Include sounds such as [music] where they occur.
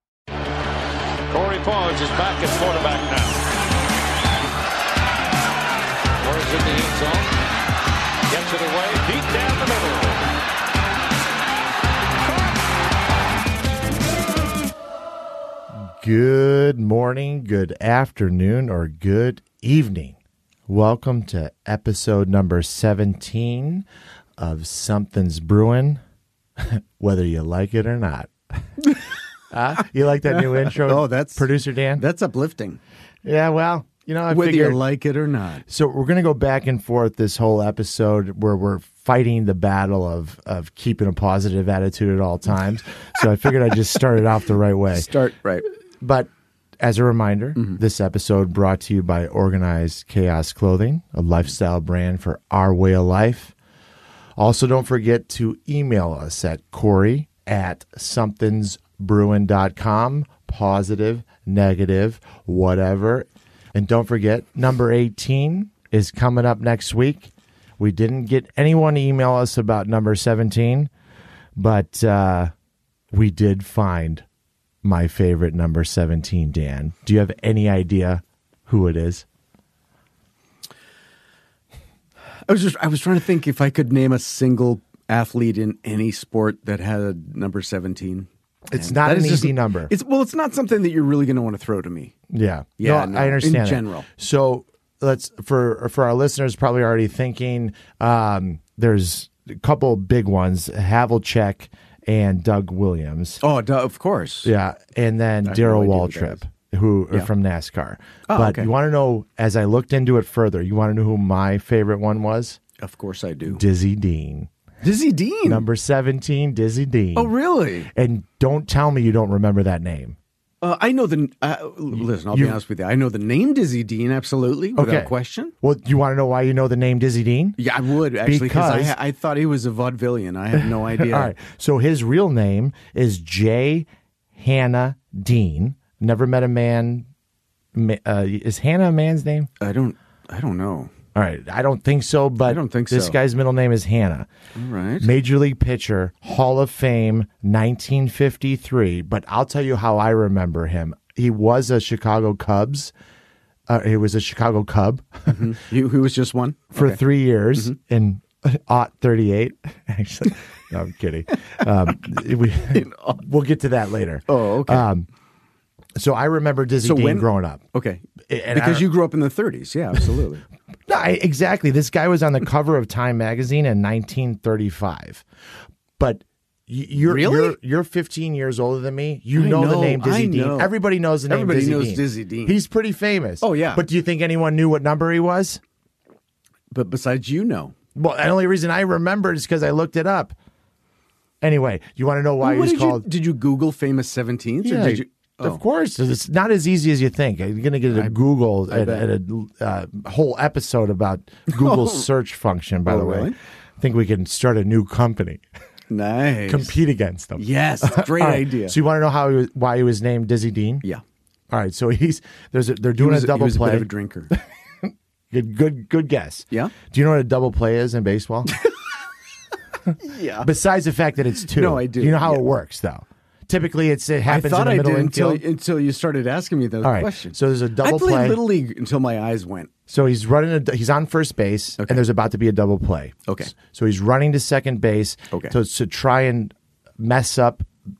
Corey Pons is back at quarterback now. Throws in the end zone. Gets it away. Deep down the middle. Good morning, good afternoon, or good evening. Welcome to episode number 17 of Something's Brewing, [laughs] whether you like it or not. [laughs] Huh? you like that new intro? Oh, that's- producer Dan. That's uplifting, yeah, well, you know, I whether figured. you like it or not. so we're gonna go back and forth this whole episode where we're fighting the battle of of keeping a positive attitude at all times. so I figured I just started off the right way. [laughs] Start right. But as a reminder, this episode brought to you by Organized Chaos Clothing, a lifestyle brand for our way of life. Also, don't forget to email us at Corey at somethingsbrewing.com, positive, negative, whatever. And don't forget, number 18 is coming up next week. We didn't get anyone to email us about number 17, but uh, we did find my favorite number 17, Dan. Do you have any idea who it is? I was just I was trying to think if I could name a single athlete in any sport that had number seventeen. It's not that an is just- easy number. It's well, it's not something that you're really going to want to throw to me. Yeah. Yeah, No, no, I in understand. that. general. So let's for for our listeners probably already thinking um, there's a couple big ones: Havlicek and Doug Williams. Oh, duh, of course. Yeah, and then have no Daryl idea who that Waltrip, who are Yeah. from NASCAR. Oh, but okay. you want to know? As I looked into it further, you want to know who my favorite one was? Of course I do. Dizzy Dean, Dizzy Dean. number seventeen. Dizzy Dean. oh, really? And don't tell me you don't remember that name. Uh, I know the. Uh, listen, I'll you- be honest with you. I know the name Dizzy Dean absolutely without Okay. question. Well, you want to know why you know the name Dizzy Dean? Yeah, I would actually because Because- I, I thought he was a vaudevillian. I [laughs] have no idea. All right. So his real name is J. Hannah Dean. Never met a man. ma- Uh, is Hannah a man's name? I don't. I don't know. All right. I don't think so, but I don't think this so. guy's middle name is Hannah. All right. Major League pitcher, Hall of Fame, 1953. But I'll tell you how I remember him. He was a Chicago Cubs. Uh, he was a Chicago Cub. [laughs] You, who Mm-hmm. was just one? for three years Mm-hmm. in [laughs] aught 38 [laughs] actually no, i'm kidding um, [laughs] [laughs] we, we'll get to that later Oh, okay. um, so i remember dizzy So dean when- growing up okay. And I- because you grew up in the 30s. Yeah, [laughs] absolutely. no, I, exactly this guy was on the cover of time magazine in 1935 but y- you're, Really? you're you're 15 years older than me. You I know, the know, name Dizzy I Dean. know. Everybody knows the name Everybody Dizzy knows Dean. Dizzy Dean. He's pretty famous. Oh, yeah. But do you think anyone knew what number he was? but besides you know. Well, the only reason I remembered is because I looked it up. Anyway, you want to know why What he's did, called? you, did you Google famous 17s? Yeah, Or did you, Oh. Of course, it's not as easy as you think. You're going to get a Google at, bet. at a uh, whole episode about [laughs] Google's search function. By Oh, the way, really? I think we can start a new company, [laughs] nice. compete against them. [laughs] yes, great All right, idea. So you want to know how he was, why he was named Dizzy Dean? yeah. All right. So he's there's a, they're doing he was, a double he was play. a bit of [laughs] a drinker. Good, good, good guess. Yeah? Do you know what a double play is in [laughs] baseball? yeah. Besides the fact that it's two. No, I do. You know how Yeah. it works, though. Typically, it's it I happens in thought the I middle did until, infield. until you started asking me those All right. questions. So there's a double I played play. Little League until my eyes went. So he's running. A, he's on first base, Okay. and there's about to be a double play. Okay. So he's running to second base. Okay. To, to try and mess up